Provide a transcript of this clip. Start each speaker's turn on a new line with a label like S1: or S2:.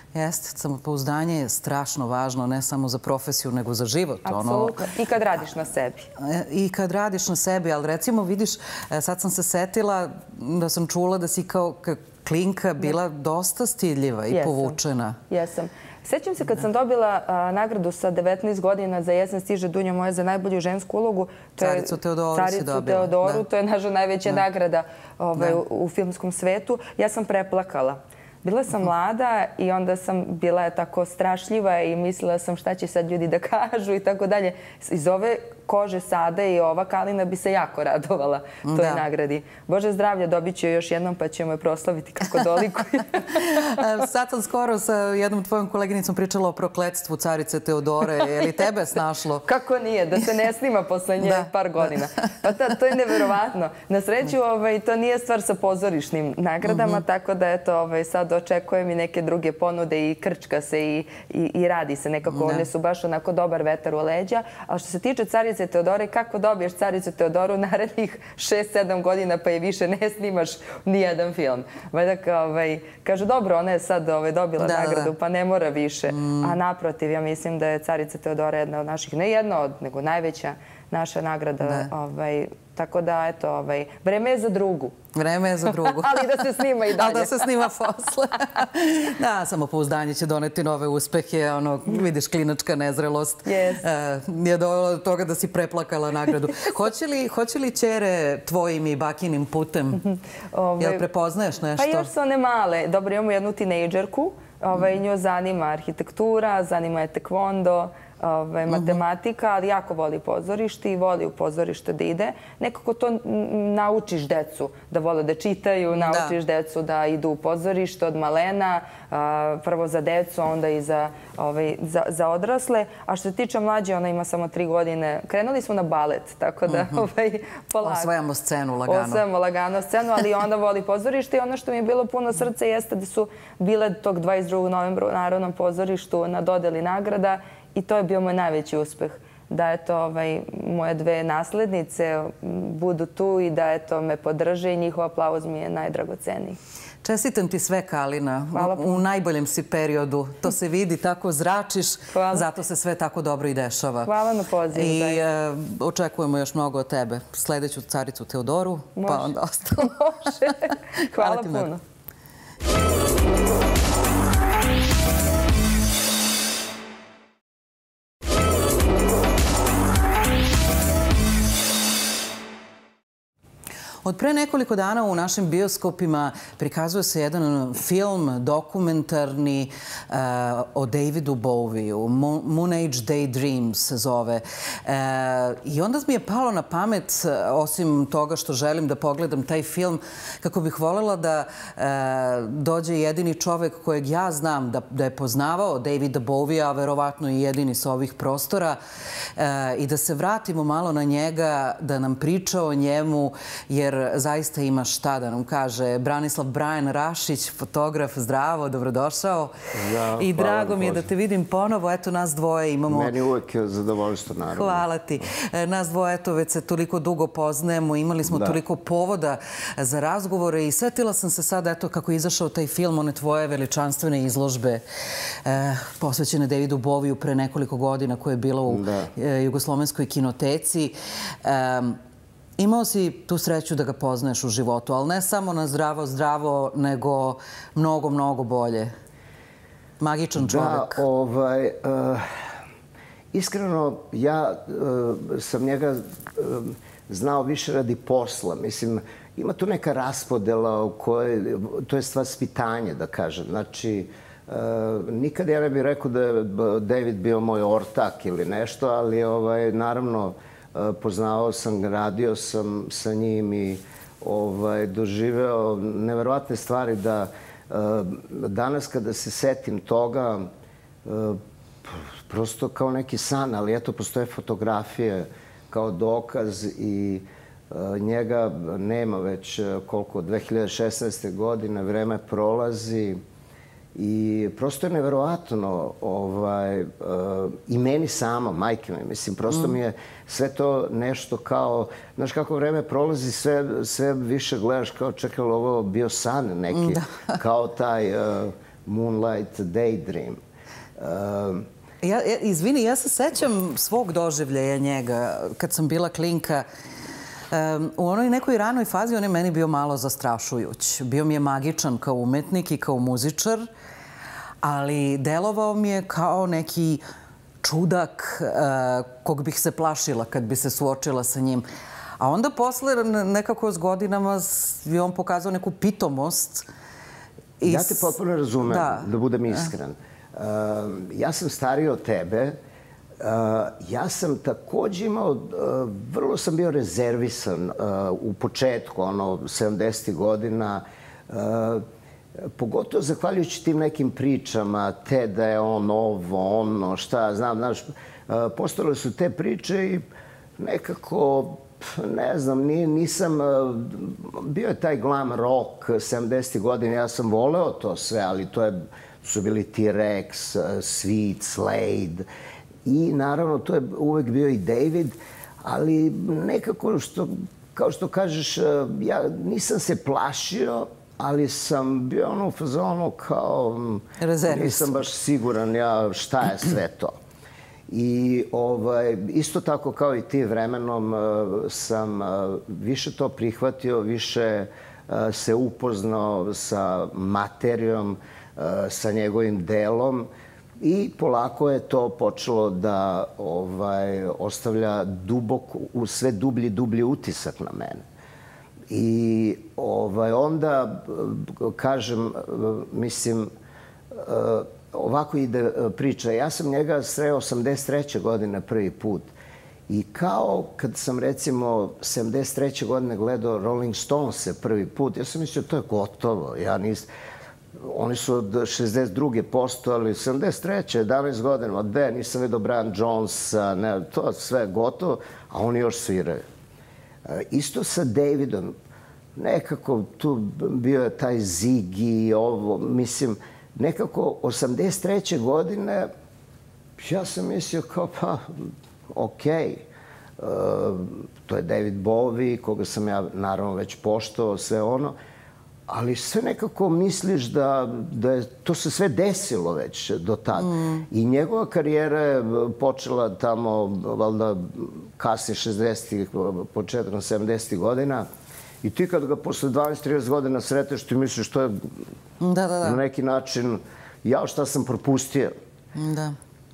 S1: Jeste, samopouzdanje je strašno važno, ne samo za profesiju, nego za život.
S2: Apsolutno. Ono... I kad radiš na sebi.
S1: E, I kad radiš na sebi, ali recimo vidiš, e, sad sam se setila da sam čula da si kao klinka bila dosta stiljiva i
S2: Jesam.
S1: povučena.
S2: Jesam. Sećam se kad sam dobila a, nagradu sa 19 godina za Jesen stiže Dunja moja za najbolju žensku ulogu.
S1: To je, Caricu Teodoru
S2: Caricu si dobila. Teodoru, da. to je naša najveća da. nagrada ovaj, da. u, u filmskom svetu. Ja sam preplakala. Bila sam mlada i onda sam bila tako strašljiva i mislila sam šta će sad ljudi da kažu i tako dalje. Iz ove kože sada i ova Kalina bi se jako radovala toj da. nagradi. Bože zdravlja, dobit će još jednom pa ćemo je proslaviti kako dolikuje.
S1: Sad sam skoro sa jednom tvojom koleginicom pričala o prokledstvu carice Teodore. Je li tebe snašlo?
S2: Kako nije? Da se ne snima posle nje da. par godina. Pa ta, to je neverovatno. Na sreću, ovaj, to nije stvar sa pozorišnim nagradama, mm -hmm. tako da eto, ovaj, sad očekujem i neke druge ponude i krčka se i, i, i radi se nekako. Da. One su baš onako dobar vetar u leđa. A što se tiče carice carice Teodore, kako dobiješ caricu Teodoru narednih 6-7 godina pa je više ne snimaš ni jedan film. Valjda ovaj, kažu, dobro, ona je sad ovaj, dobila da, nagradu, da. pa ne mora više. Mm. A naprotiv, ja mislim da je carica Teodora jedna od naših, ne jedna od, nego najveća naša nagrada. Da. Ovaj, tako da, eto, ovaj, vreme je za drugu.
S1: Vreme je za drugu.
S2: Ali da se snima i dalje.
S1: Ali da se snima posle. da, samopouzdanje će doneti nove uspehe. Ono, vidiš, klinačka nezrelost
S2: yes.
S1: uh, je dovela do toga da si preplakala nagradu. hoće, li, hoće li čere tvojim i bakinim putem? Ove, Jel prepoznaješ nešto?
S2: Pa još su one male. Dobro, imamo jednu tinejdžerku. Ovaj, nju zanima arhitektura, zanima je tekvondo ovaj, mhm. matematika, ali jako voli pozorište i voli u pozorište da ide. Nekako to naučiš decu da vole da čitaju, da. naučiš da. decu da idu u pozorište od malena, prvo za decu, onda i za, ovaj, za, za odrasle. A što se tiče mlađe, ona ima samo tri godine. Krenuli smo na balet, tako da -hmm. ovaj, polako.
S1: Osvajamo scenu lagano.
S2: Osvajamo lagano scenu, ali onda voli pozorište i ono što mi je bilo puno srce jeste da su bile tog 22. novembra u Narodnom pozorištu na dodeli nagrada i to je bio moj najveći uspeh da eto, ovaj, moje dve naslednice budu tu i da eto, me podrže i njihov aplauz mi je najdragoceniji.
S1: Čestitam ti sve, Kalina. U, u najboljem si periodu. To se vidi, tako zračiš. Hvala. Zato se sve tako dobro i dešava.
S2: Hvala na pozivu.
S1: I e, očekujemo još mnogo od tebe. Sledeću caricu Teodoru, pa Može. pa onda ostalo.
S2: Može. Hvala, Hvala puno. Mnogo.
S1: Od pre nekoliko dana u našim bioskopima prikazuje se jedan film dokumentarni uh, o Davidu Bowieu. Moon Age Daydreams se zove. Uh, I onda mi je palo na pamet, osim toga što želim da pogledam taj film, kako bih volela da dođe jedini čovek kojeg ja znam da, da je poznavao Davida Bowiea, a verovatno i jedini sa ovih prostora, i da se vratimo malo na njega, da nam priča o njemu, jer zaista ima šta da nam kaže. Branislav Brajan Rašić, fotograf, zdravo, dobrodošao.
S3: Ja,
S1: I drago mi je da te vidim ponovo. Eto, nas dvoje imamo...
S3: Meni uvek je zadovoljstvo, naravno.
S1: Hvala ti. E, nas dvoje, eto, već se toliko dugo poznajemo. Imali smo da. toliko povoda za razgovore i setila sam se sada, eto, kako je izašao taj film, one tvoje veličanstvene izložbe e, posvećene Davidu Boviju pre nekoliko godina koje je bilo u da. e, Jugoslovenskoj kinoteci. E, Imao si tu sreću da ga poznaješ u životu, ali ne samo na zdravo, zdravo, nego mnogo, mnogo bolje. Magičan čovek.
S3: Da, ovaj, uh, iskreno, ja uh, sam njega uh, znao više radi posla. Mislim, ima tu neka raspodela u kojoj, to je stvar spitanje, da kažem. Znači, uh, nikad ja ne bih rekao da je David bio moj ortak ili nešto, ali ovaj, naravno, E, poznavao sam radio sam sa njim i ovaj, doživeo neverovatne stvari da e, danas kada se setim toga e, prosto kao neki san, ali eto postoje fotografije kao dokaz i njega nema već koliko, 2016. godine, vreme prolazi I prosto je neverovatno ovaj, uh, i meni sama, majke me, mislim, prosto mm. mi je sve to nešto kao, znaš kako vreme prolazi, sve, sve više gledaš kao čekaj ovo bio san neki, da. kao taj uh, Moonlight Daydream.
S1: Uh, ja, ja, izvini, ja se sećam svog doživljaja njega kad sam bila klinka. Um, u onoj nekoj ranoj fazi on je meni bio malo zastrašujuć. Bio mi je magičan kao umetnik i kao muzičar ali delovao mi je kao neki čudak uh, kog bih se plašila kad bi se suočila sa njim. A onda posle nekako s godinama je on pokazao neku pitomost.
S3: I ja te potpuno razumem, da, da budem iskren. Uh, ja sam stariji od tebe, ja sam takođe imao, uh, vrlo sam bio rezervisan uh, u početku, ono, 70. godina. Pogotovo zahvaljujući tim nekim pričama, te da je on ovo, ono, šta, znam, znaš, postale su te priče i nekako, ne znam, nisam, bio je taj glam rock 70. godine, ja sam voleo to sve, ali to je, su bili T-Rex, Sweet, Slade i naravno to je uvek bio i David, ali nekako što, kao što kažeš, ja nisam se plašio, ali sam bio ono u fazonu kao...
S1: Rezervist.
S3: Nisam baš siguran ja šta je sve to. I ovaj, isto tako kao i ti vremenom uh, sam uh, više to prihvatio, više se upoznao sa materijom, sa njegovim delom i polako je to počelo da ovaj, ostavlja dubok, sve dublji, dublji utisak na mene. I ovaj, onda, kažem, mislim, ovako ide priča. Ja sam njega sreo 83. godine prvi put. I kao kad sam recimo 73. godine gledao Rolling Stones prvi put, ja sam mislio to je gotovo. Ja nis, oni su od 62. postojali, 73. 11 godina, od B, nisam vidio Brian Jones, ne, to sve gotovo, a oni još sviraju. Isto sa Davidom, nekako tu bio je taj Zigi i ovo, mislim, nekako 83. godine ja sam mislio kao pa okej. Okay. to je David Bowie, koga sam ja naravno već poštovao, sve ono ali sve nekako misliš da, da je to se sve desilo već do tad. Mm. I njegova karijera je počela tamo, valjda, kasnije 60-ih, početkom 70-ih godina. I ti kad ga posle 12-30 godina sreteš, ti misliš što je
S1: da, da, da.
S3: na neki način, ja šta sam propustio.
S1: Da.